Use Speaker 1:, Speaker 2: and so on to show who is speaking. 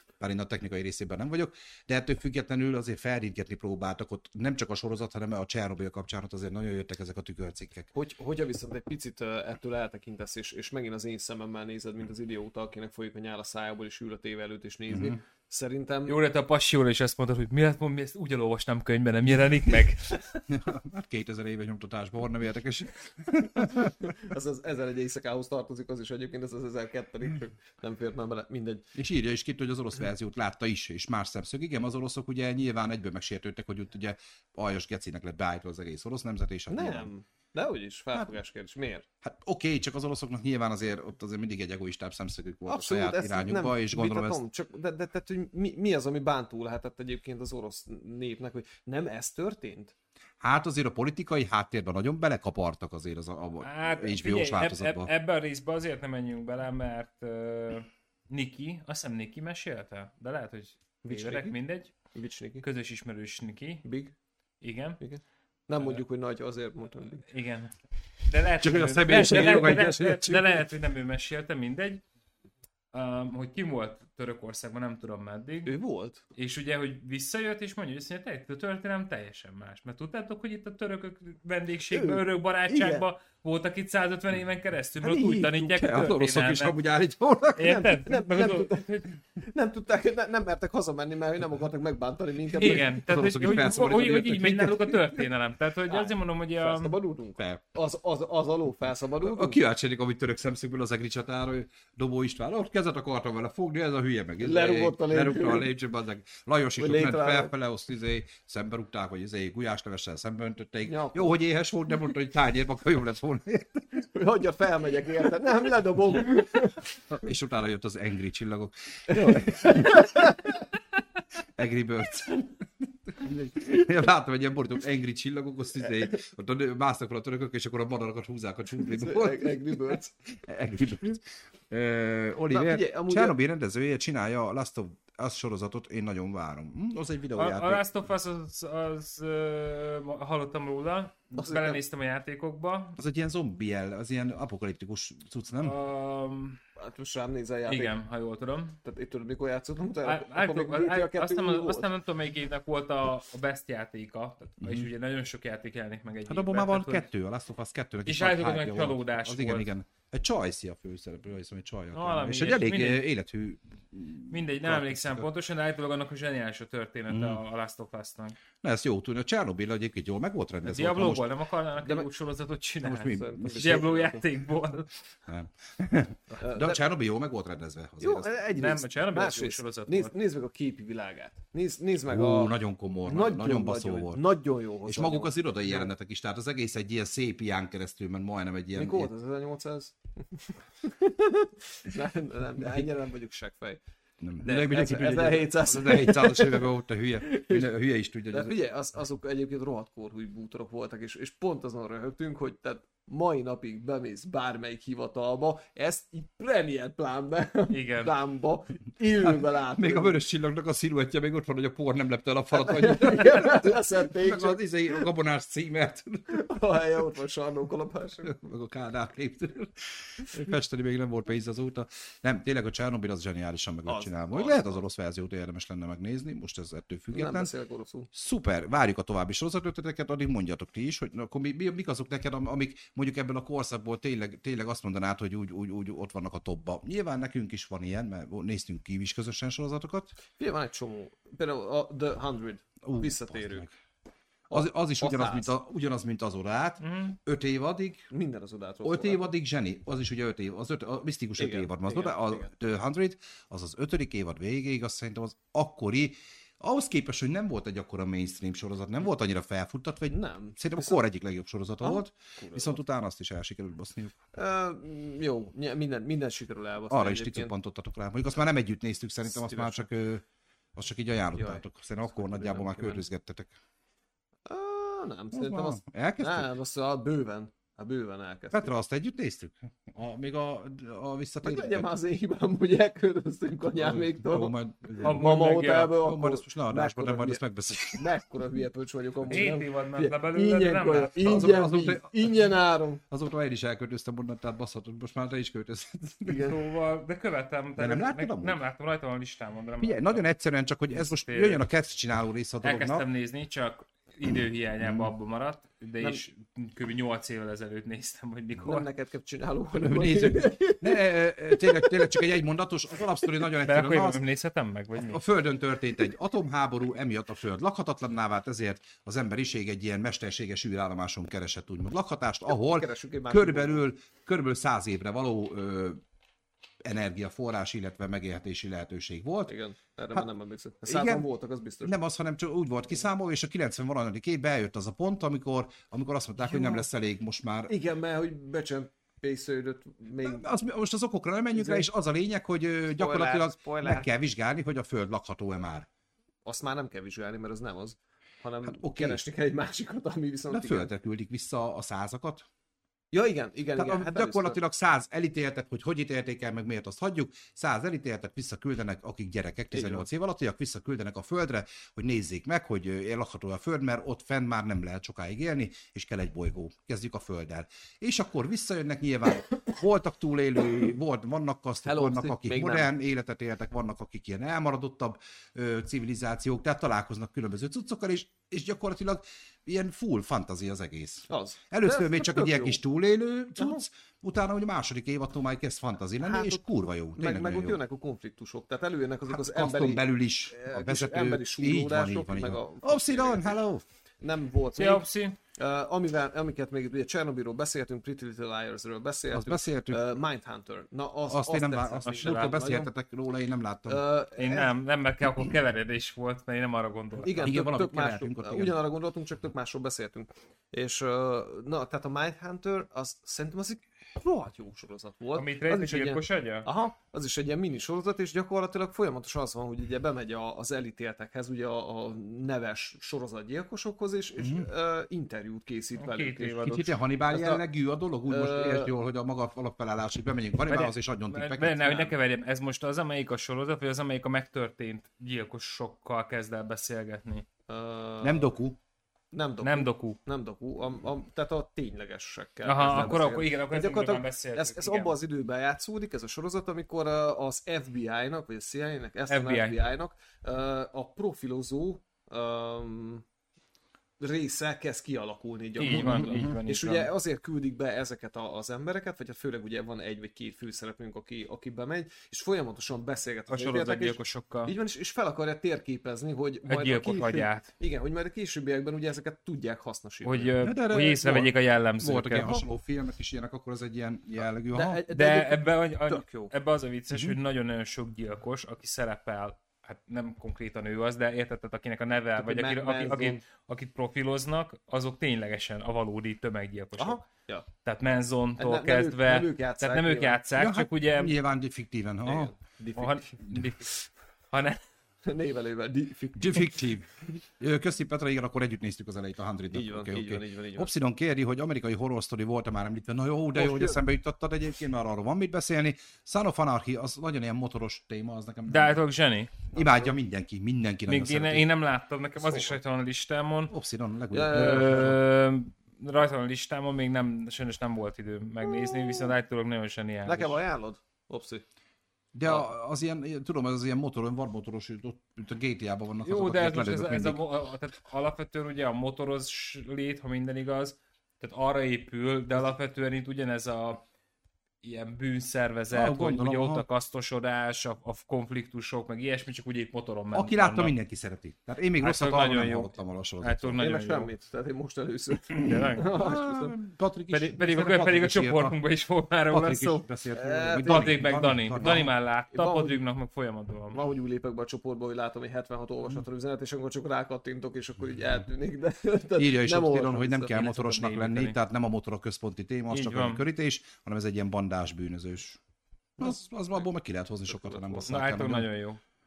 Speaker 1: bár én a technikai részében nem vagyok, de ettől függetlenül azért felrintgetni próbáltak ott nem csak a sorozat, hanem a Csernobyl kapcsán ott azért nagyon jöttek ezek a tükörcikkek.
Speaker 2: Hogy, hogyha viszont egy picit ö, ettől eltekintesz, és, és megint az én szememmel nézed, mint az idióta, akinek folyik a nyál a szájából, és ül a tévé előtt, és nézi.
Speaker 1: Mhm.
Speaker 2: Mm-hmm. Szerintem
Speaker 3: Jó, de te a passióra is ezt mondtad, hogy mi lett, mi ezt úgy elolvasnám könyvben, nem jelenik meg.
Speaker 1: Hát 2000 éve nyomtatásban, nem érdekes.
Speaker 2: ez az 1001 éjszakához tartozik, az is egyébként, ez az 1002
Speaker 1: Hmm.
Speaker 2: csak nem fértem bele, mindegy.
Speaker 1: És írja is ki, hogy az orosz verziót látta is, és más szemszög. Igen, az oroszok ugye nyilván egyből megsértődtek, hogy ott ugye aljas gecinek lett beállítva az egész orosz nemzet, és hát nyilván-
Speaker 2: Nem, dehogy is, felfogás kérdés. Miért?
Speaker 1: Hát oké, csak az oroszoknak nyilván azért ott azért mindig egy egoistább szemszögük volt Abszolút, a saját
Speaker 2: ezt
Speaker 1: irányukba, és gondolom ezt...
Speaker 2: vitatom, Csak, de, de tehát, hogy mi, mi, az, ami bántó lehetett egyébként az orosz népnek, hogy nem ez történt?
Speaker 1: Hát azért a politikai háttérben nagyon belekapartak azért az a, a hát, HBO-s
Speaker 3: eb-
Speaker 1: változatba.
Speaker 3: eb- ebbe a részbe azért nem menjünk bele, mert uh, Niki, azt hiszem Niki mesélte, de lehet, hogy
Speaker 2: Which
Speaker 3: tévedek,
Speaker 2: Niki?
Speaker 3: mindegy.
Speaker 2: Vics Niki?
Speaker 3: Közös ismerős Niki,
Speaker 2: Big?
Speaker 3: igen.
Speaker 2: Igen. Nem mondjuk, hogy nagy, azért mondtam. Big.
Speaker 3: Igen. De lehet,
Speaker 1: Csak
Speaker 3: hogy
Speaker 1: hogy a
Speaker 3: ő-
Speaker 1: személyiségi
Speaker 3: de, de,
Speaker 1: jogait
Speaker 3: de, de, de,
Speaker 1: meséljük.
Speaker 3: de lehet, hogy nem ő mesélte, mindegy. Um, hogy ki volt Törökországban, nem tudom meddig.
Speaker 2: Ő volt?
Speaker 3: És ugye, hogy visszajött, és mondja, hogy azt mondja, te- a történelem teljesen más. Mert tudtátok, hogy itt a törökök vendégségben,
Speaker 2: Ő.
Speaker 3: örök barátságban voltak itt 150 éven keresztül, mert
Speaker 2: Hát
Speaker 3: ott úgy
Speaker 2: így
Speaker 3: tanítják
Speaker 1: Te,
Speaker 3: a
Speaker 1: az oroszok is
Speaker 3: történelmet.
Speaker 1: amúgy állítólag.
Speaker 3: Érted?
Speaker 2: Nem,
Speaker 3: Meg
Speaker 2: nem
Speaker 3: az-
Speaker 2: Nem tudták, ne, nem mertek hazamenni, mert hogy nem akartak megbántani minket.
Speaker 3: Igen, tehát hogy,
Speaker 1: oroszok is
Speaker 3: hogy, hogy,
Speaker 1: felszabadítani
Speaker 3: hogy így
Speaker 1: jöttek
Speaker 3: megy náluk a történelem. Tehát, hogy
Speaker 2: Á,
Speaker 3: azért mondom, hogy um,
Speaker 2: hogy
Speaker 3: a...
Speaker 2: Felszabadultunk?
Speaker 1: Fel.
Speaker 2: Az, az, az alól felszabadultunk?
Speaker 1: A kíváncsi lennék, amit török szemszögből az egri csatára, ő Dobó István, ott kezet akartam vele fogni, ez a hülye meg. izé,
Speaker 2: Lerúgott a lépcsőn.
Speaker 1: Lerúgta a lépcsőbe, az meg. Lajos is
Speaker 2: Vagy
Speaker 1: ott ment
Speaker 2: létráló.
Speaker 1: felfele, azt izé, szembe rúgták, vagy izé, gulyáslevessel szembe öntötték.
Speaker 2: Ja.
Speaker 1: Jó, hogy éhes volt, nem mondta, hogy tányérba jobb lett volna.
Speaker 2: Hogy hagyja, felmegyek érted? Nem, ledobom.
Speaker 1: És utána jött az Angry csillagok. Angry Birds. Én látom egy ilyen borítót, Angry csillagok, azt izé, ott a nő- másznak fel a törökök, és akkor a madarakat húzzák a dzsungliból.
Speaker 2: Eg- Angry Birds.
Speaker 1: Angry Birds. Ö, Oliver,
Speaker 2: Na, figyelj, amúgy-
Speaker 1: Csernobyl rendezője csinálja a Last of Us sorozatot, én nagyon várom. Hm, az egy
Speaker 3: A, a
Speaker 1: videójáték.
Speaker 3: Last of Us, az, az, ö, hallottam róla,
Speaker 2: Azt
Speaker 3: belenéztem a játékokba.
Speaker 1: Az egy ilyen zombi el, az ilyen apokaliptikus cucc, nem?
Speaker 3: Um,
Speaker 2: Hát most rám nézel Hm. játék.
Speaker 3: igen, ha jól tudom.
Speaker 2: Tehát itt tudod, mikor játszottunk utána?
Speaker 3: Á-
Speaker 2: Akkor még
Speaker 3: Ártok-
Speaker 2: GTA
Speaker 3: Á-
Speaker 2: 2
Speaker 3: Aztán
Speaker 2: úgy
Speaker 3: az-
Speaker 2: volt.
Speaker 3: aztán nem tudom, melyik évnek volt a, a best játéka, tehát,
Speaker 2: Mhm.
Speaker 3: és ugye nagyon sok játék jelenik meg egy
Speaker 1: Hát
Speaker 3: évben,
Speaker 1: abban már van
Speaker 3: tehát, hogy-
Speaker 1: kettő, a Last of Us kettőnek
Speaker 3: És
Speaker 1: is nagy
Speaker 3: állítólag
Speaker 1: hype-ja
Speaker 3: meg
Speaker 1: volt.
Speaker 3: csalódás
Speaker 1: Az igen,
Speaker 3: volt.
Speaker 1: igen. Egy csajszi a főszereplő, hiszem, egy csajja.
Speaker 3: Valami
Speaker 1: kell. És egy
Speaker 3: ilyesmi,
Speaker 1: elég
Speaker 3: mindegy.
Speaker 1: élethű
Speaker 3: Mindegy, nem
Speaker 1: Kaptak
Speaker 3: emlékszem
Speaker 1: ezeket.
Speaker 3: pontosan, de állítólag annak a zseniális a története
Speaker 2: Mhm.
Speaker 3: a, a Last of Us-nak.
Speaker 1: Na, ez jó tűnik. A Csernobyl egyébként jól meg volt rendezve. ott
Speaker 3: Hát Diablo-ból
Speaker 1: most-
Speaker 3: nem akarnának
Speaker 2: de
Speaker 3: egy
Speaker 2: meg-
Speaker 3: új sorozatot
Speaker 1: Na
Speaker 3: csinálni?
Speaker 1: most mi?
Speaker 2: Szerintem
Speaker 1: most-
Speaker 2: is.
Speaker 3: Diablo játékból.
Speaker 1: Nem.
Speaker 2: Ö,
Speaker 1: De a Csernobyl jól meg volt rendezve. Azért
Speaker 2: Jó,
Speaker 1: azt-
Speaker 2: egyrészt.
Speaker 3: Nem, a Chernobyl jó
Speaker 2: másrészt.
Speaker 3: sorozat
Speaker 2: Nézd,
Speaker 3: volt.
Speaker 2: nézd meg a képi világát. Nézd, nézd meg a...
Speaker 1: Ú, nagyon komor, nagyon, nagyon baszó
Speaker 2: nagyon,
Speaker 1: volt.
Speaker 2: Nagyon jó
Speaker 1: És
Speaker 2: hozzá
Speaker 1: maguk
Speaker 2: nyúl.
Speaker 1: az irodai jelenetek is, tehát az egész egy ilyen szép ilyen keresztül, mert majdnem egy ilyen...
Speaker 2: Mikor volt az 1800? nem, nem, nem, ennyire nem vagyok seggfej.
Speaker 1: Nem,
Speaker 2: De
Speaker 1: de mindenki
Speaker 2: ez-
Speaker 1: tudja,
Speaker 2: ez
Speaker 1: hogy
Speaker 2: a 700.
Speaker 1: Az 1700-as években volt a hülye. Minden- A hülye is tudja,
Speaker 2: De
Speaker 1: hogy
Speaker 2: figyelj, az, azok egyébként rohadt korhúj bútorok voltak, és, és pont azon röhögtünk, hogy tehát mai napig bemész bármelyik hivatalba, ezt így premier plánbe,
Speaker 3: Igen.
Speaker 2: plánba, élőben látod.
Speaker 1: Hát, még a vörös csillagnak a sziluettje még ott van, hogy a por nem lepte el a falat, vagy
Speaker 2: Igen, hát leszették,
Speaker 1: meg
Speaker 2: csak
Speaker 1: az izé, a gabonás címert,
Speaker 2: a helye ott van sarnó kalapás.
Speaker 1: meg a kádár léptől. Festeni még nem volt pénz azóta. Nem, tényleg a Csernobyl az zseniálisan meg lett
Speaker 2: Az,
Speaker 1: csinálva. Hogy
Speaker 2: az.
Speaker 1: lehet az orosz verziót érdemes lenne megnézni, most ez ettől
Speaker 2: Nem
Speaker 1: független.
Speaker 2: beszélek oroszul.
Speaker 1: Szuper, várjuk a további sorozatötleteket, addig mondjatok ti is, hogy na, akkor mi, mi, mik azok neked, am- amik mondjuk ebből a korszakból tényleg, tényleg azt mondanád, hogy úgy, úgy, úgy ott vannak a topba. Nyilván nekünk is van ilyen, mert néztünk ki is közösen sorozatokat.
Speaker 2: Figyelj, van egy csomó. Például a The 100,
Speaker 1: Ú,
Speaker 2: visszatérő.
Speaker 1: bazd meg. Az, az is
Speaker 2: A
Speaker 1: ugyanaz
Speaker 2: száz.
Speaker 1: mint, a, ugyanaz, mint az orát.
Speaker 2: Mhm.
Speaker 1: Öt évadig,
Speaker 2: Minden az odától.
Speaker 1: öt évadig zseni, az is ugye öt év, az öt, a misztikus öt
Speaker 2: Szóval- Igen,
Speaker 1: évad, az,
Speaker 2: igen,
Speaker 1: oda, a
Speaker 2: igen.
Speaker 1: The 100, az az ötödik évad végéig, azt szerintem az akkori Ahhoz képest, hogy nem volt egy akkora mainstream sorozat, nem volt annyira felfuttatva, egy
Speaker 2: Nem.
Speaker 1: Szerintem a
Speaker 2: Viszont-
Speaker 1: kor egyik legjobb sorozata
Speaker 2: Aha.
Speaker 1: volt, viszont utána azt is elsikerült baszniuk.
Speaker 2: Ö, jó, ny- minden, minden sikerül elbaszni.
Speaker 1: Arra is ti
Speaker 2: egyébként.
Speaker 1: cuppantottatok rá. Mondjuk azt már nem együtt néztük, szerintem azt már
Speaker 2: Szívesen.
Speaker 1: csak, ö, azt csak így ajánlottátok. Szerintem
Speaker 2: Azt mondtam,
Speaker 1: akkor
Speaker 2: hogy
Speaker 1: nagyjából már
Speaker 2: nem kíváncsi.
Speaker 1: költözgettetek.
Speaker 2: Ö, nem, szerintem
Speaker 1: Az
Speaker 2: azt...
Speaker 1: már- Elkezdtük?
Speaker 2: Nem, azt a bőven. A bőven elkezdtük.
Speaker 1: Petra, azt együtt néztük? A, még a, a
Speaker 2: Hogy legyen már
Speaker 1: visszatérőket?
Speaker 2: az én hibám, hogy elköltöztünk
Speaker 1: Jó,
Speaker 2: anyáméktól.
Speaker 1: majd,
Speaker 2: A
Speaker 1: jó,
Speaker 3: Amúgy
Speaker 2: mama
Speaker 3: meg-
Speaker 2: hotelből,
Speaker 1: majd
Speaker 2: akkor
Speaker 1: ezt most ne adásban, de
Speaker 2: mekkora
Speaker 1: majd ezt
Speaker 2: hülye-
Speaker 1: megbeszéljük.
Speaker 2: mekkora hülye pöcs vagyok amúgy.
Speaker 3: Hét
Speaker 2: nem?
Speaker 3: évad ment
Speaker 2: Figyelj,
Speaker 3: le belőle, de
Speaker 2: ingyen
Speaker 3: nem
Speaker 2: kaja,
Speaker 3: láttam.
Speaker 2: Ingyen,
Speaker 1: Azok-
Speaker 2: víz,
Speaker 1: azok-
Speaker 2: ingyen áron.
Speaker 1: Azóta én is elköltöztem onnan, tehát baszhatod, most már te is költözhetsz.
Speaker 2: Igen.
Speaker 3: Szóval, de követtem.
Speaker 1: De nem
Speaker 3: tehát
Speaker 1: láttad
Speaker 3: meg-
Speaker 1: amúgy?
Speaker 3: Nem láttam, rajta van a listámon. De nem
Speaker 1: Figyelj,
Speaker 3: láttam.
Speaker 1: nagyon egyszerűen csak, hogy ez most
Speaker 3: Visszatérő.
Speaker 1: jöjjön a kezd csináló rész a dolognak.
Speaker 3: Elkezdtem nézni, csak időhiányában abba maradt, de
Speaker 2: Nem.
Speaker 3: is kb. 8 évvel ezelőtt néztem, hogy
Speaker 2: Nem
Speaker 3: mikor.
Speaker 2: neked kell csináló, hanem
Speaker 1: Nézzük. Ne, e, e, tényleg, tényleg csak egy egymondatos, az alapsztori nagyon
Speaker 3: De akkor
Speaker 1: egyszerűen
Speaker 3: jövőben
Speaker 1: az,
Speaker 3: nem nézhetem meg,
Speaker 2: Hát
Speaker 3: vagy mi?
Speaker 1: a Földön történt egy atomháború, emiatt a Föld lakhatatlanná vált, ezért az emberiség egy ilyen mesterséges űrállomáson keresett úgymond lakhatást, ahol
Speaker 2: Keresünk egy másik
Speaker 1: körülbelül, körülbelül száz évre való ö, energiaforrás, illetve megélhetési lehetőség volt.
Speaker 2: Igen, erre
Speaker 1: Hát,
Speaker 2: már nem emlékszem. Százan
Speaker 1: igen.
Speaker 2: voltak, az biztos.
Speaker 1: Nem az, hanem csak úgy volt kiszámolva, és a 90 valahányadik évben eljött az a pont, amikor, amikor azt mondták, hogy nem lesz elég most már
Speaker 2: Igen, mert hogy becsempésződött még...
Speaker 1: az, most az okokra nem menjünk rá, és az a lényeg, hogy spoiler, gyakorlatilag spoiler.
Speaker 2: spoiler.
Speaker 1: meg kell vizsgálni, hogy a Föld lakható-e már.
Speaker 2: Azt már nem kell vizsgálni, mert az nem az. Hanem
Speaker 1: Hát
Speaker 2: hát,
Speaker 1: oké.
Speaker 2: okay. keresni kell egy másikat, ami
Speaker 1: De
Speaker 2: viszont
Speaker 1: a Földre küldik vissza a százakat.
Speaker 2: Ja, igen, igen,
Speaker 1: Tehát
Speaker 2: igen. hát
Speaker 1: a, gyakorlatilag száz elítéltet, hogy hogy ítélték el, meg miért azt hagyjuk, száz elítéltet visszaküldenek, akik gyerekek
Speaker 2: Így van.
Speaker 1: 18 év alattiak, visszaküldenek a Földre, hogy nézzék meg, hogy ö, lakható a Föld, mert ott fenn már nem lehet sokáig élni, és kell egy bolygó. Kezdjük a Földdel. És akkor visszajönnek nyilván, voltak túlélő, volt, vannak kasztok,
Speaker 2: Hello,
Speaker 1: vannak
Speaker 2: Steve,
Speaker 1: akik
Speaker 2: még nem.
Speaker 1: modern életet éltek, vannak akik ilyen elmaradottabb ö, civilizációk, tehát találkoznak különböző cuccokkal, és, és gyakorlatilag ilyen full fantasy az egész.
Speaker 2: Az.
Speaker 1: Először
Speaker 2: De
Speaker 1: még
Speaker 2: ez
Speaker 1: csak
Speaker 2: tök
Speaker 1: egy ilyen
Speaker 2: jó.
Speaker 1: kis túlélő cucc, utána ugye a második évattól már kezd fantazi lenni,
Speaker 2: Hát
Speaker 1: és
Speaker 2: ott-
Speaker 1: kurva jó.
Speaker 2: Meg,
Speaker 1: Tényleg
Speaker 2: meg
Speaker 1: nagyon
Speaker 2: ott
Speaker 1: jó.
Speaker 2: jönnek a konfliktusok, tehát előjönnek azok
Speaker 1: Hát
Speaker 2: az
Speaker 1: kaszton
Speaker 2: emberi...
Speaker 1: belül is
Speaker 2: eh,
Speaker 1: a
Speaker 2: kis
Speaker 1: vezető.
Speaker 2: emberi
Speaker 1: így van, így
Speaker 2: súrlódások,
Speaker 1: van, így
Speaker 2: meg
Speaker 1: van.
Speaker 2: a-
Speaker 1: Obsidian, hello!
Speaker 2: Nem volt még.
Speaker 3: Szia, Opszi!
Speaker 2: Uh, amivel, amiket még ugye Csernobyról beszéltünk, Pretty Little Liars-ről
Speaker 1: Azt
Speaker 2: beszéltünk,
Speaker 1: beszéltük,
Speaker 2: uh, Mindhunter. Na, az,
Speaker 1: azt én nem
Speaker 2: tetszett
Speaker 1: láttam, azt
Speaker 2: még
Speaker 1: múltkor
Speaker 2: nagyon.
Speaker 1: beszéltetek róla, én nem láttam.
Speaker 2: Uh,
Speaker 3: Én nem, nem, mert kell, akkor keveredés volt, mert én nem arra gondoltam.
Speaker 2: igen,
Speaker 1: Igen,
Speaker 2: igen, tök,
Speaker 1: valamit
Speaker 2: tök másról,
Speaker 1: kevertünk ott, igen.
Speaker 2: ugyanarra gondoltunk, csak tök másról beszéltünk. És uh, na, tehát a Mindhunter, az szerintem az egy rohadt jó sorozat volt.
Speaker 3: Amit
Speaker 2: az
Speaker 3: rejt
Speaker 2: is
Speaker 3: is
Speaker 2: egy ilyen,
Speaker 3: gyilkos agya?
Speaker 2: Aha, az is egy ilyen mini sorozat, és gyakorlatilag folyamatosan az van, hogy ugye bemegy a, az elítéltekhez, ugye a, a neves sorozatgyilkosokhoz, és, és mm-hmm. uh, interjút készít
Speaker 3: Mhm. A
Speaker 2: velük.
Speaker 3: két
Speaker 2: és-
Speaker 3: évados.
Speaker 1: Kicsit ilyen Hannibal
Speaker 2: Ezt a-
Speaker 1: jellegű a dolog, úgy most
Speaker 2: Ö,
Speaker 1: értsd jól, hogy a maga alapfelállás, hogy bemegyünk Hannibalhoz, és adjon
Speaker 3: Mert,
Speaker 1: tippeket.
Speaker 3: mert ne, hogy ne keverjem, ez most az, amelyik a sorozat, vagy az, amelyik a megtörtént gyilkosokkal kezd el beszélgetni.
Speaker 2: Ö,
Speaker 1: Nem doku,
Speaker 2: nem doku.
Speaker 3: Nem doku.
Speaker 2: Nem doku, a, a, tehát a ténylegesekkel.
Speaker 3: Aha,
Speaker 2: kezdem
Speaker 3: akkor,
Speaker 2: beszélni.
Speaker 3: akkor igen, akkor
Speaker 2: Ez
Speaker 3: ezt
Speaker 2: gyakorlatilag
Speaker 3: már beszéltük.
Speaker 2: ez, ez
Speaker 3: igen.
Speaker 2: abban az időben játszódik, ez a sorozat, amikor ö, az FBI-nak, vagy a CIA-nak, ezt
Speaker 3: FBI.
Speaker 2: FBI. FBI-nak ö, uh, a profilozó um, része kezd kialakulni
Speaker 3: Így van, így van.
Speaker 2: És
Speaker 3: így
Speaker 2: ugye
Speaker 3: van.
Speaker 2: azért küldik be ezeket a, az embereket, vagy hát főleg ugye van egy vagy két főszereplőnk, aki, aki bemegy, és folyamatosan beszélget
Speaker 3: a
Speaker 2: az ítéltek, és,
Speaker 3: sorozatgyilkosokkal.
Speaker 2: így van, és, és fel akarja térképezni, hogy majd
Speaker 3: Egy
Speaker 2: a
Speaker 3: gyilkos
Speaker 2: később-
Speaker 3: agyát.
Speaker 2: Igen, hogy majd a későbbiekben ugye ezeket tudják hasznosítani.
Speaker 3: Hogy, ö,
Speaker 1: Na, de erre
Speaker 3: hogy észrevegyék a
Speaker 1: voltak ilyen
Speaker 3: jellemzőket.
Speaker 1: hasonló filmek is ilyenek, akkor ez egy ilyen jellegű. aha.
Speaker 2: De,
Speaker 3: De e-
Speaker 2: egyébként
Speaker 3: ebbe, a- a-
Speaker 2: tök jó.
Speaker 3: ebbe az a vicces, hogy nagyon-nagyon sok gyilkos, aki szerepel, hát nem konkrétan ő az, de érted, tehát akinek a neve, vagy
Speaker 2: hogy
Speaker 3: aki,
Speaker 2: Ma-
Speaker 3: aki,
Speaker 2: Manson.
Speaker 3: akit, akit profiloznak, azok ténylegesen a valódi tömeggyilkosok.
Speaker 2: Aha. Ja.
Speaker 3: Tehát Menzontól
Speaker 2: Hát nem- nem ők-
Speaker 3: kezdve,
Speaker 2: nem ők játsszák,
Speaker 3: tehát nem ők
Speaker 2: nyilván.
Speaker 3: játszák,
Speaker 1: Ja,
Speaker 3: csak
Speaker 1: hát
Speaker 3: ugye,
Speaker 1: Nyilván fiktíven. Aha.
Speaker 2: Diffi-
Speaker 3: ha, hanem,
Speaker 2: Névelővel. Diffi-
Speaker 1: Fiktív. Ö, Köszi Petra, igen, akkor együtt néztük az elejét a 100
Speaker 2: Így van, így van, így van, így van.
Speaker 1: Obsidon kéri, hogy amerikai horror story volt már említve. Na jó, de jó,
Speaker 2: Most
Speaker 1: hogy
Speaker 2: jön.
Speaker 1: eszembe jutottad egyébként, mert arról van mit beszélni. Son of Anarchy, az nagyon ilyen motoros téma, az nekem
Speaker 3: de állítólag zseni.
Speaker 1: imádja mindenki, mindenki nagyon
Speaker 3: Még én,
Speaker 1: szereti.
Speaker 3: én nem láttam, nekem az
Speaker 2: Szóval.
Speaker 3: is rajta van a listámon.
Speaker 1: Obsidon
Speaker 2: Ja,
Speaker 1: legújabb.
Speaker 2: ja, ja.
Speaker 3: Ö, rajta van a listámon, még nem, sajnos nem volt idő megnézni, viszont állítólag nagyon zseniális.
Speaker 2: Nekem ajánlod? Opszi.
Speaker 1: De a- az ilyen, tudom, az ilyen motoron, varmotoros, ott ott a GTA-ban vannak azok,
Speaker 3: Jó, de
Speaker 1: akiket
Speaker 3: ez, most ez,
Speaker 1: lelövök
Speaker 3: ez a,
Speaker 1: mindig.
Speaker 3: mo- a, tehát alapvetően ugye a motoros lét, ha minden igaz, tehát arra épül, de alapvetően itt ugyanez a ilyen bűnszervezet,
Speaker 1: Ah,
Speaker 3: ah, vagy
Speaker 1: gondolom,
Speaker 3: ugye ott
Speaker 1: aha.
Speaker 3: a kasztosodás, a, a konfliktusok, meg ilyesmi, csak ugye itt motoron mennek.
Speaker 1: Aki látta, mindenki szereti. Tehát én még
Speaker 3: Hát,
Speaker 1: rosszat
Speaker 3: ők
Speaker 1: arra
Speaker 3: nagyon
Speaker 1: nem
Speaker 3: jók.
Speaker 1: hallottam a
Speaker 3: Hát
Speaker 1: sorozatról.
Speaker 3: tudom,
Speaker 2: Én
Speaker 3: nagyon
Speaker 2: meg
Speaker 3: jó.
Speaker 2: semmit, tehát én most először.
Speaker 3: Tényleg?
Speaker 2: Ah,
Speaker 1: Hát, Patrik is.
Speaker 3: Pedig, pedig,
Speaker 1: szerintem
Speaker 3: a, pedig a
Speaker 1: Patrik is írta.
Speaker 3: csoportunkban is volt már róla
Speaker 1: Patrik is
Speaker 3: szó.
Speaker 1: beszélt.
Speaker 2: Eh,
Speaker 1: róla, vagy
Speaker 2: Dani,
Speaker 3: Patrik meg Dani. Dani, már látta,
Speaker 2: Van, hogy-
Speaker 3: Patriknak meg folyamatban van.
Speaker 2: Van, hogy úgy lépek be a csoportba, hogy látom, hogy 76 olvasatra üzenet, és akkor csak rákattintok, és akkor így eltűnik. De, tehát
Speaker 1: Írja is
Speaker 2: nem
Speaker 1: ott Kiron,
Speaker 2: olvasom
Speaker 1: hogy nem
Speaker 2: vissza.
Speaker 1: kell
Speaker 3: Én
Speaker 1: motorosnak
Speaker 3: szoktam
Speaker 1: lenni,
Speaker 3: némítani.
Speaker 1: tehát nem a motor a központi téma, az
Speaker 3: Így
Speaker 1: csak
Speaker 3: van.
Speaker 1: a körítés, hanem ez egy ilyen bandás bűnözős. Az, az abból meg ki lehet hozni sokat, ha nem
Speaker 2: Na,
Speaker 3: Na,
Speaker 1: basszál
Speaker 3: állítólag
Speaker 1: nagyon.
Speaker 3: nagyon jó.